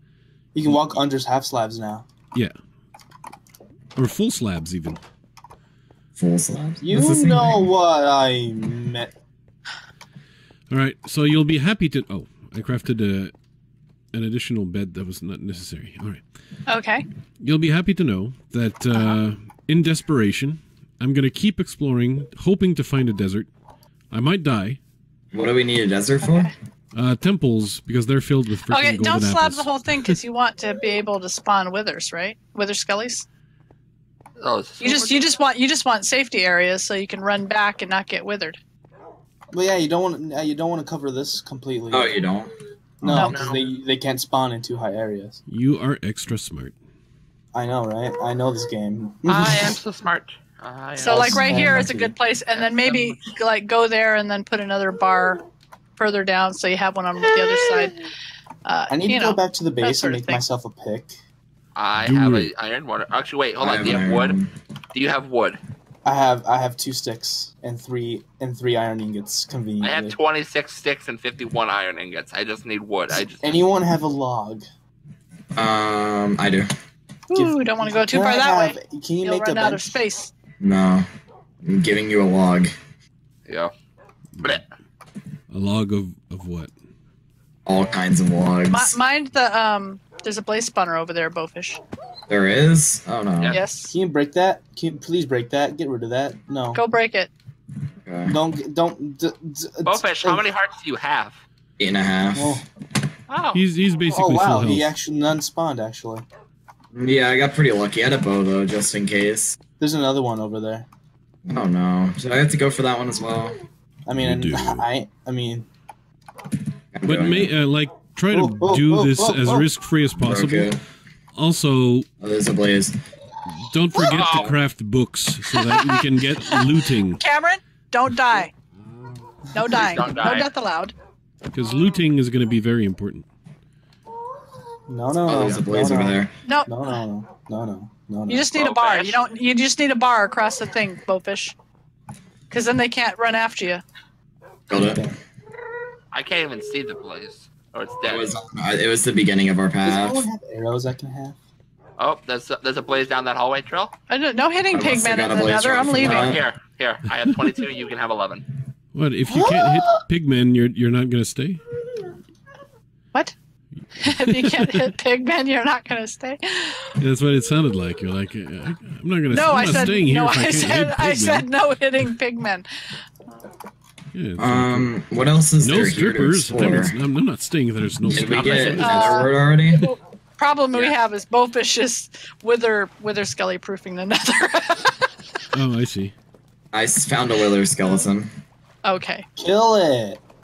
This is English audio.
You can walk under half slabs now. Yeah, or full slabs even. Full slabs. You That's the same know thing. what I meant. All right, so you'll be happy to. Oh, I crafted a, an additional bed that was not necessary. All right, Okay. you'll be happy to know that uh, in desperation, I'm gonna keep exploring, hoping to find a desert. I might die. What do we need a desert for? Uh, temples because they're filled with freaking Okay, don't slab apples. the whole thing because you want to be able to spawn withers, right? Wither skellies. Oh, You just you just want you just want safety areas so you can run back and not get withered. Well, yeah, you don't want uh, you don't want to cover this completely. Oh, you don't? no, No. because they they can't spawn in too high areas. You are extra smart. I know, right? I know this game. I am so smart. I. So like right here is a good place, and then maybe like go there and then put another bar further down so you have one on the other side. Uh, I need to know, go back to the base sort and make thing. myself a pick. I Do have it. a iron one. Actually, wait, hold I on. Do you have have wood? iron. Do you have wood? I have I have two sticks and three and three iron ingots convenient. I have 26 sticks and 51 iron ingots. I just need wood. I just Anyone have a log? Um, I do. Ooh, don't want to go too Can far I that way. have- Can you You'll make a run out of space. No. I'm giving you a log. yeah. Blech. A log of of what? All kinds of logs. Mi- mind the um. There's a blaze spawner over there, Bofish. there is? Oh, no. Yeah. Yes. Can you break that? Can you please break that? Get rid of that. No. Go break it. Okay. Don't don't. D- d- Bofish, how many hearts do you have? Eight and a half. Oh, Oh. He's he's basically oh wow, full he actually none spawned actually. Yeah, I got pretty lucky. I had a bow though, just in case. There's another one over there. Oh no. Should I have to go for that one as well? I mean, You do. I, I mean, I'm But may, uh, like try to Oh, oh, do oh, this oh, as oh. risk free as possible. Okay. Also, Oh, there's a blaze. don't forget to craft books so that we can get looting. Cameron, don't die. No dying. don't No death allowed. Because looting is going to be very important. no, no, Oh, no, there's a blaze no, over no. there. No, No, no, no, no, no, no, no. you just need a bar. bash. You don't. You just need a bar across the thing, Bofish. Because then they can't run after you. Killed it. I can't even see the blaze. Oh, it's It dead. was, it was the beginning of our path. anyone have arrows I can have? Oh, there's a, there's a blaze down that hallway trail. I don't, no hitting I must have pigmen in got a the blaze nether. rod I'm leaving. that. Here, here. I have 22. you can have 11. What if you can't hit pigmen? You're you're not going to stay. What? if you can't hit pigmen, you're not going to stay. That's what it sounded like. You're like, uh, I'm not going to. No, I'm I not said staying here no. if I I can't said hit I said no hitting pigmen. Yeah, it's Um, what else is like, no there here to strippers. I'm, explore? I'm I'm not saying if there's no Did we strippers. get Uh, Nether Wart already? Problem we have is Bofish is wither wither skelly proofing the nether. Oh, I see. I found a wither skeleton. okay. Kill it.